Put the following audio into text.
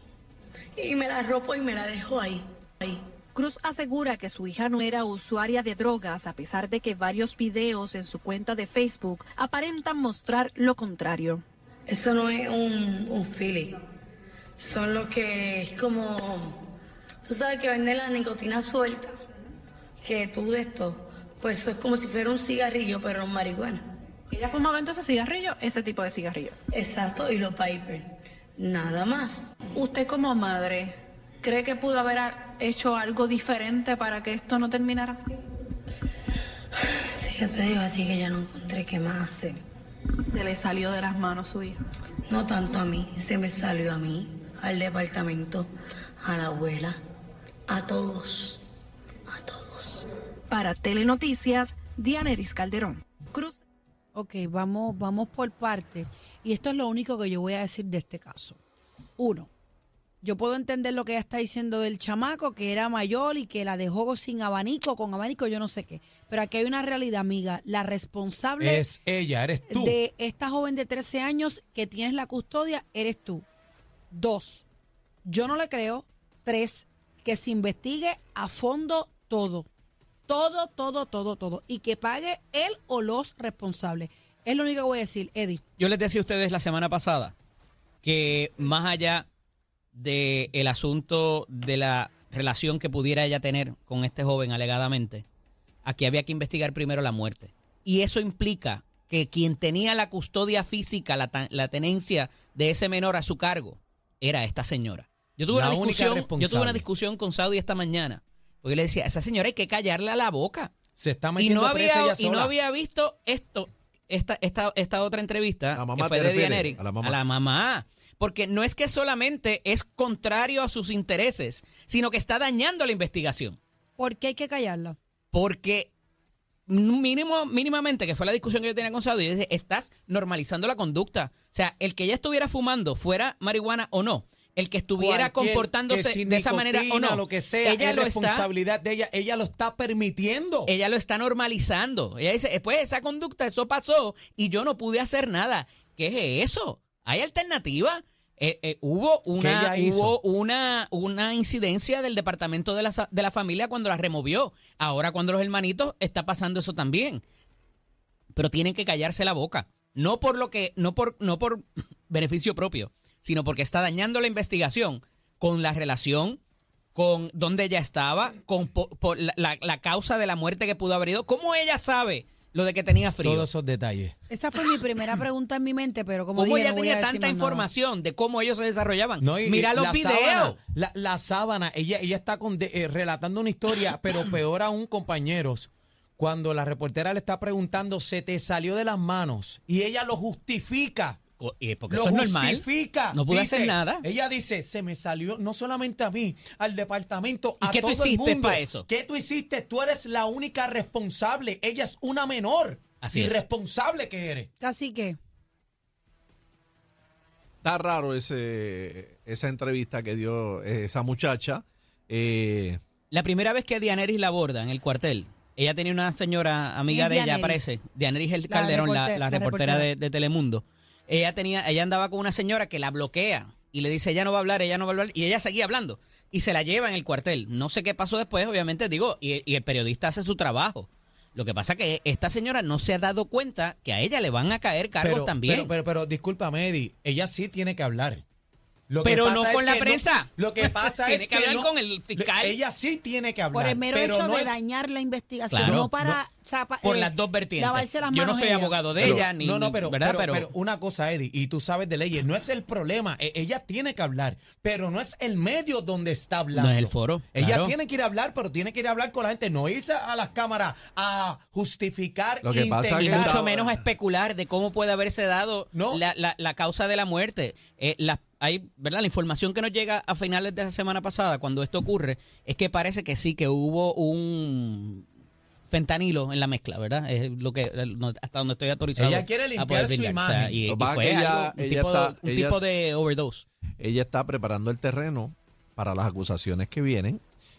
y me la ropa y me la dejó ahí. ahí. Cruz asegura que su hija no era usuaria de drogas, a pesar de que varios videos en su cuenta de Facebook aparentan mostrar lo contrario. Eso no es un, un feeling. Son los que es como. Tú sabes que venden la nicotina suelta. Que tú de esto. Pues eso es como si fuera un cigarrillo, pero marihuana. Ella fumaba entonces cigarrillo, ese tipo de cigarrillo. Exacto, y los Piper. Nada más. ¿Usted como madre cree que pudo haber a- hecho algo diferente para que esto no terminara así? Si yo te digo así que ya no encontré qué más hacer. Se le salió de las manos su hija. No tanto a mí, se me salió a mí, al departamento, a la abuela, a todos. A todos. Para Telenoticias, Dianeris Calderón. Cruz Ok, vamos, vamos por parte. Y esto es lo único que yo voy a decir de este caso. Uno, yo puedo entender lo que ella está diciendo del chamaco, que era mayor y que la dejó sin abanico, con abanico, yo no sé qué. Pero aquí hay una realidad, amiga. La responsable Es ella, eres tú. de esta joven de 13 años que tienes la custodia eres tú. Dos, yo no le creo. Tres, que se investigue a fondo todo. Todo, todo, todo, todo. Y que pague él o los responsables. Es lo único que voy a decir, Eddie. Yo les decía a ustedes la semana pasada que más allá del el asunto de la relación que pudiera ella tener con este joven alegadamente, aquí había que investigar primero la muerte. Y eso implica que quien tenía la custodia física, la, ta- la tenencia de ese menor a su cargo, era esta señora. Yo tuve, La una única discusión, yo tuve una responsable. discusión con Saudi esta mañana, Porque yo le decía, esa señora hay que callarla la boca. Se está Y metiendo no, había, presa ella y no sola. había visto esto, esta, esta, esta otra entrevista La mamá que fue te de refieres, Dianeri. a la mamá. mamá. Porque no es que solamente es contrario a sus intereses, sino que está dañando la investigación. ¿Por qué hay que callarla? Porque mínimo, mínimamente, que fue la discusión que yo tenía con Saudi, yo dije, estás normalizando la conducta. O sea, el que ella estuviera fumando, fuera marihuana o no, el que estuviera Cualquier que comportándose sin de esa manera o nicotina, no, lo que sea, ella es lo está responsabilidad de ella. Ella lo está permitiendo. ella lo está normalizando. Ella dice, después de esa conducta, eso pasó y yo no pude hacer nada. ¿Qué es eso? ¿Hay alternativa? Eh, eh, hubo una ella hubo hizo? una una incidencia del departamento de la, sa- de la familia cuando la removió. Ahora cuando los hermanitos está pasando eso también. Pero tienen que callarse la boca, no por lo que no por no por beneficio propio, sino porque está dañando la investigación con la relación con dónde ella estaba, con po- por la, la- la causa de la muerte que pudo haber ido. ¿Cómo ella sabe lo de que tenía frío? Todos esos detalles. Esa fue mi primera pregunta en mi mente, pero como ¿Cómo dije, ella no voy a tenía decir tanta más nada. información de cómo ellos se desarrollaban? No, y- Mira y los la videos. sábana, la, la sábana, ella, ella está con- de- eh, relatando una historia, pero peor aún, compañeros. Cuando la reportera le está preguntando, se te salió de las manos. Y ella lo justifica. Co- eh, Porque lo eso es normal. justifica. No pude Dice- hacer nada. Ella dice, se me salió no solamente a mí, al departamento, ¿Y a qué tú todo el hiciste mundo. pa' eso? ¿Qué tú hiciste? Tú eres la única responsable. Ella es una menor. Así es. irresponsable que eres. Así que, Está raro ese, esa entrevista que dio eh, esa muchacha. Eh, La primera vez que Dianeris la aborda en el cuartel, ella tenía una señora amiga ¿Quién de es ella, Dianeris? parece. Dianeris el La Calderón, la, reporte- la la reportera reportera. de, de Telemundo. Ella tenía, ella andaba con una señora que la bloquea y le dice, ella no va a hablar, ella no va a hablar, y ella seguía hablando. Y se la lleva en el cuartel. No sé qué pasó después, obviamente, digo, y, y el periodista hace su trabajo. Lo que pasa que esta señora no se ha dado cuenta que a ella le van a caer cargos pero, también. Pero, pero, pero discúlpame, Eddie, ella sí tiene que hablar. Lo Pero pasa no es con la que prensa. lo que pasa Tiene es que que, hablar no- con el fiscal. Ella sí tiene que hablar. por el mero pero hecho no de es- dañar la investigación, Claro, no para... o sea, pa- por eh, las dos vertientes. Lavarse las Yo no manos soy ella. abogado de Pero- ella, ni, no, no, pero, ¿verdad? pero, pero una cosa, Eddie, y tú sabes de leyes, no es el problema. e- ella tiene que hablar, pero no es el medio donde está hablando. No es el foro, Ella claro. tiene que ir a hablar, pero tiene que ir a hablar con la gente, no irse a las cámaras a justificar. Lo que pasa que- Y intentar- mucho menos a especular de cómo puede haberse dado No. la, la- la causa de la muerte. Eh, la, hay, ¿verdad? la información que nos llega a finales de la semana pasada, cuando esto ocurre, es que parece que sí, que hubo un fentanilo en la mezcla, ¿verdad? Es lo que eh, no- hasta donde estoy autorizado. Ella quiere a limpiar poder su brindar. imagen. y, Lo y que pasa es fue que ella- algo, un, ella tipo, está- un ella- tipo de overdose. ella está preparando el terreno para las acusaciones que vienen